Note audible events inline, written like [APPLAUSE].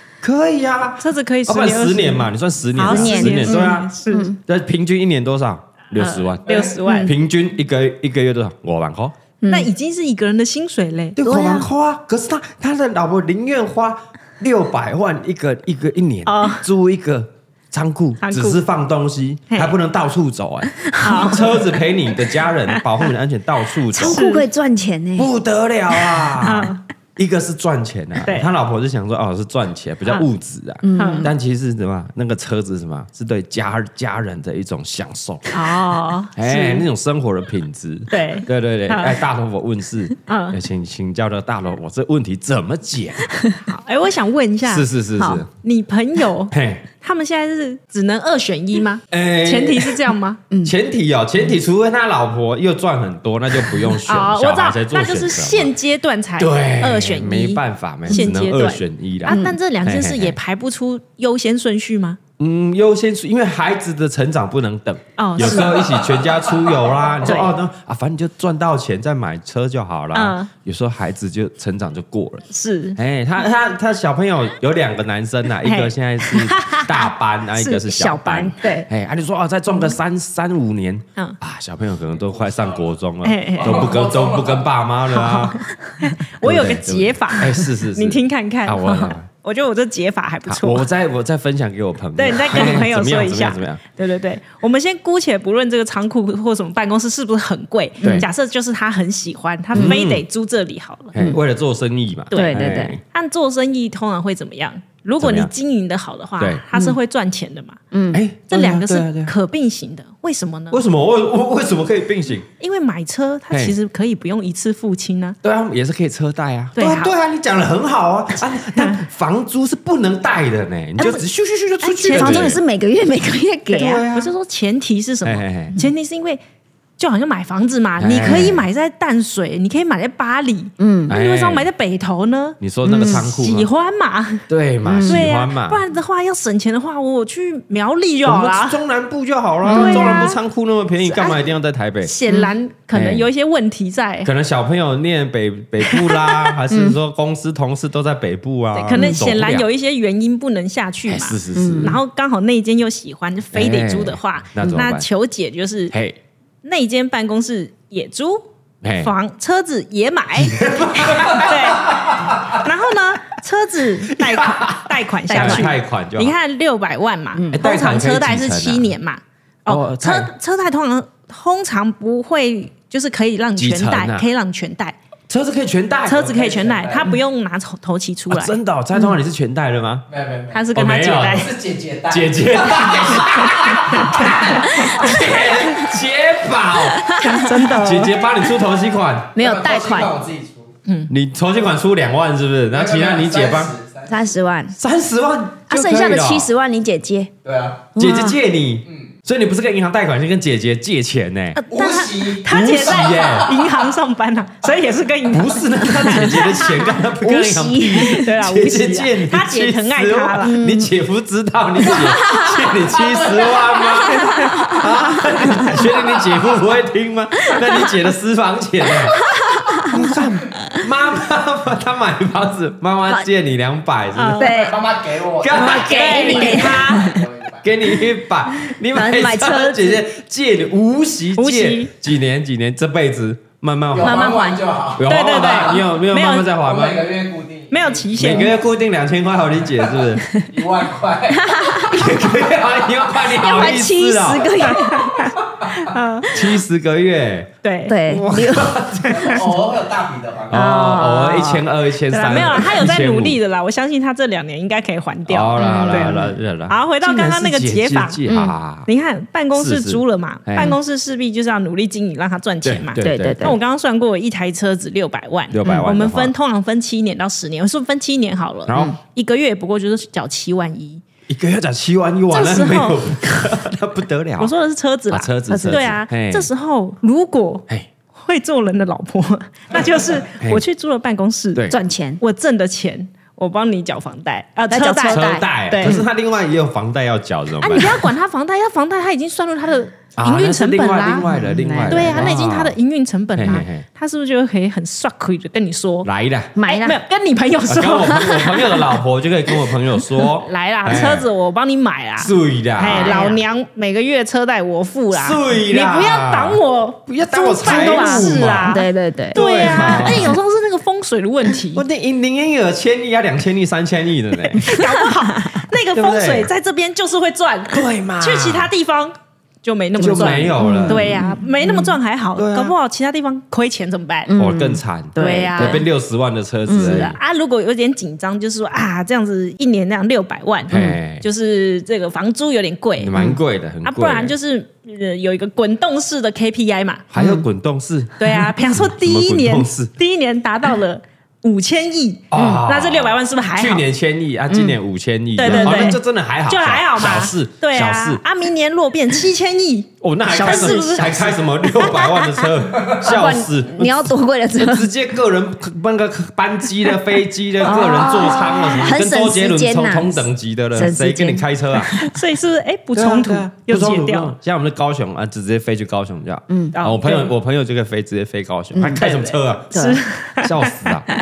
可以啊，车子可以要十不然年二十十年嘛，你算十年啊，好十年年嗯对啊，是那平均一年多少？六十万，六十万，平均一个一个月多少？五万块。那已经是一个人的薪水嘞，对，对五啊万花。可是他他的老婆宁愿花六百万一个一个一年、哦租一个仓库，仓库只是放东西，嘿还不能到处走哎、 [LAUGHS] 车子陪你的家 [LAUGHS] 人，保护你的安全，到处走仓，库可以赚钱呢、不得了啊！一个是赚钱啊对，他老婆就想说哦是赚钱，比较物质啊，嗯但其实是什么那个车子是什么是对家家人的一种享受。哦，哎，那种生活的品质， [LAUGHS] 对对对对，嗯哎，大头佛问世， [LAUGHS] 嗯哎请请教这个大头佛，这问题怎么解？好哎，我想问一下，是是是好是，你朋 [LAUGHS] 友嘿，他们现在是只能二选一吗？哎前提是这样吗？前提哦，前提，除非他老婆又赚很多，那就不用 [LAUGHS] 选，啊，我小知孩道才，做那选就是择嘛。现阶段才对，二选一，没办法，没只现能阶二段选一啦啊。。但这两件嘿事嘿嘿也排不出优先顺序吗？嗯，优先是因为孩子的成长不能等，哦有时候一起全家出游 [LAUGHS] 啦，你说对哦那啊，反正你就赚到钱再买车就好啦嗯。有时候孩子就成长就过了。是哎、他他他小朋友有两个男生啊呐、一个嘿现在是大班， [LAUGHS] 啊然后一个是小班小班。对哎，啊，你说哦，再种个三三五年，嗯啊，小朋友可能都快上国中了嘿嘿，都不跟都不跟爸妈了啊。我有个对不对解法对不对哎，是是是，你听看看，啊我来 [LAUGHS] 我觉得我这解法还不好错我。再我再分享给我朋友，对，你再跟你朋 [LAUGHS] 友哎怎么说样一下怎么样？，对对对，我们先姑且不论这个仓库或什么办公室是不是很贵对，嗯假设就是他很喜欢，他非得租这里好了。怎么样哎，为了做生意嘛，对对哎对，按做生意通常会怎么样？如果怎么你样经营的好的话对，它是会赚钱的嘛。哎，嗯这两个对啊对啊对是啊可并行的，为什么呢？为什么为为为什么可以并行？因为买车它嘿其实可以不用一次付清呢、对啊，也是可以车贷啊。对啊好对啊，你讲的很好啊啊！但房租是不能贷的呢，你就哎不只咻咻咻就出去钱了。房东也是每个月每个月给对啊，啊我是说前提是什么？嘿嘿嘿前提是因为就好像买房子嘛，哎你可以买在淡水，你可以买在巴黎，嗯，那你为什么买在嗯北投呢？哎你说那个仓库喜吗？欢嘛，对嘛，啊喜嗯对欢呀、嘛不，然的话要省钱的话，我去苗栗就我好们啦去。中南部就好了。对啊中南部仓库那么便宜，干嘛一定要在台北？显然可能有一些问题在，可能小朋友念北北部 [LAUGHS] 啦，还是说公司同事都在北部啊对，？可能走显不然了有一些原因不能下去哎嘛。嗯是是是，然后刚好那一间又喜欢，就非得租的话，哎那怎么办那求解就是嘿，那一间办公室也租，嘿，房车子也买， [LAUGHS] 对。然后呢，车子贷 [LAUGHS] 款贷款下去，贷款就好你看六百万嘛，哎通贷款常可以车贷几是成啊七年嘛，哦哦，车贷车贷通常通常不会。就是可以让几全成贷，啊可以让全贷，车子可以全贷，车子可以全贷，他不用拿头头期出啊来，嗯真的哦，蔡通华你是全贷的吗？没有没有没有，他是跟他姐哦没贷有。是姐姐带，姐姐，姐姐宝，真的，姐姐帮你出头期款，没有那个贷东西款我自己出，你头期款出两万是不是？然后其他你姐帮帮，三十万，三十万，啊，剩下的七十，万你姐姐，对啊，姐姐借你，所以你不是跟银行贷款，是跟姐姐借钱呢？呃无但息他他姐无息耶在银行上班呐、啊，所以也是跟银 [LAUGHS] 行不是那他姐姐的钱，跟他不跟 [LAUGHS] 无银行锡，对啊， [LAUGHS] 姐无姐息借啊你，他姐疼爱70他万了。嗯你姐夫知道你姐 [LAUGHS] 借你七十万吗？ [LAUGHS] 啊， [LAUGHS] 你确定你姐夫不会听吗？那你姐的私房钱呢？ [LAUGHS] 你看妈妈她买房子，妈妈借你两百，是不啊是？对，妈妈给我，干嘛给你给他？我啊一百给你一百，你买买买车子姐姐借你无息无借息几年几年，这辈子慢慢还。有慢还还完就好，有对对慢慢还对你有没有没有慢慢在还我吗每？个月固定没有期每限个，月固定两千块，好理解是不是？ [LAUGHS] 一万 [LAUGHS] 块，可以啊，你要快，你要 [LAUGHS] 好还意七思十啊？个月，七十个月对 [LAUGHS] 对，六偶尔会有大笔的还哦，款，哦，一千二、一千啊哦对啦，啊三，没有啦，他有在努力的。的啦，我相信他这两年应该可以还掉。嗯好了，好了，对好了，好了。好回到刚刚那个解法竟然嗯是姐姐借啊你看办公室是是租了嘛，哎办公室势必就是要努力经营，让他赚钱嘛。对对那我刚刚算过，一台车子六百万，嗯600万的话我们分通常分七年到十年，我说分七年好了，然后一个月不过就是缴七万一。一个月涨七万一晚，这时那候没 [LAUGHS] 有，那不得了。我说的是车子啦，啊车子车子对啊嘿。这时候如果嘿，会做人的老 [LAUGHS] 婆，那就是嘿我去租了办公室，对赚钱，我挣的钱，我帮你缴房贷啊，来车缴贷。车车贷，对可是他另外也有房贷要缴，怎么啊，办你不要管他房贷，他房贷他已经算入他的 [LAUGHS] 啊营运成本那是另。啦外另外的，另外的，对啊，那已经他的哦营运成本嘿啦嘿嘿，他是不是就可以很 s 可以的跟你说，来了。买哎没有啦，跟你朋友啊跟我说，，朋我朋友的老婆就可以跟我朋友说 [LAUGHS] 来啦，哎啊车子我帮你买啦，醉啦，哎，老娘每个月车贷我付啦，睡你啦不要挡我，不要挡我办财公路室嘛啊，对对对，对对嘛啊，而且有时候是那个风水的问题 [LAUGHS] 我，那一零也有千亿啊，两千亿、三千亿的呢。搞不好对那个不风对水在这边就是会赚， [LAUGHS] 对嘛去其他地方就没那么就赚，嗯没有了。对呀、没那么赚还好，嗯对啊搞不好其他地方亏钱怎么办？哦，更惨。嗯对呀那变六十万的车子而是已啊，啊，如果有点紧张，就是说啊，这样子一年那样六百万，嘿 [LAUGHS] 就是这个房租有点贵也蛮贵的，很啊，贵。不然就是、呃、有一个滚动式的 KPI 嘛，还有滚动式 [LAUGHS] 对啊，比方说第一滚年动式第一年达到了五千亿，啊那这六百万是不是还好？嗯去年千亿啊，今年五千亿，对对哦对那这真的还好，就还好嘛，小事，对小啊事，。啊，明年若变七 [LAUGHS] 千亿，哦，那还小开什事是不么？是还开什么六百万的 [LAUGHS] 车？笑死！啊你要多贵的车那？直接个人那个班机的、飞机的、个人座舱了，什哦么很跟周杰伦省时间啊同呐同等级的了，省时谁跟你间开车啊？所以是不是哎不对啊冲突对啊又不冲解突掉不冲？突像我们的高雄啊，直接飞去高雄就好。嗯，啊，哦我朋友对嗯我朋友就可以飞直接飞高雄，还开什么车啊？对 [LAUGHS] 笑死啊！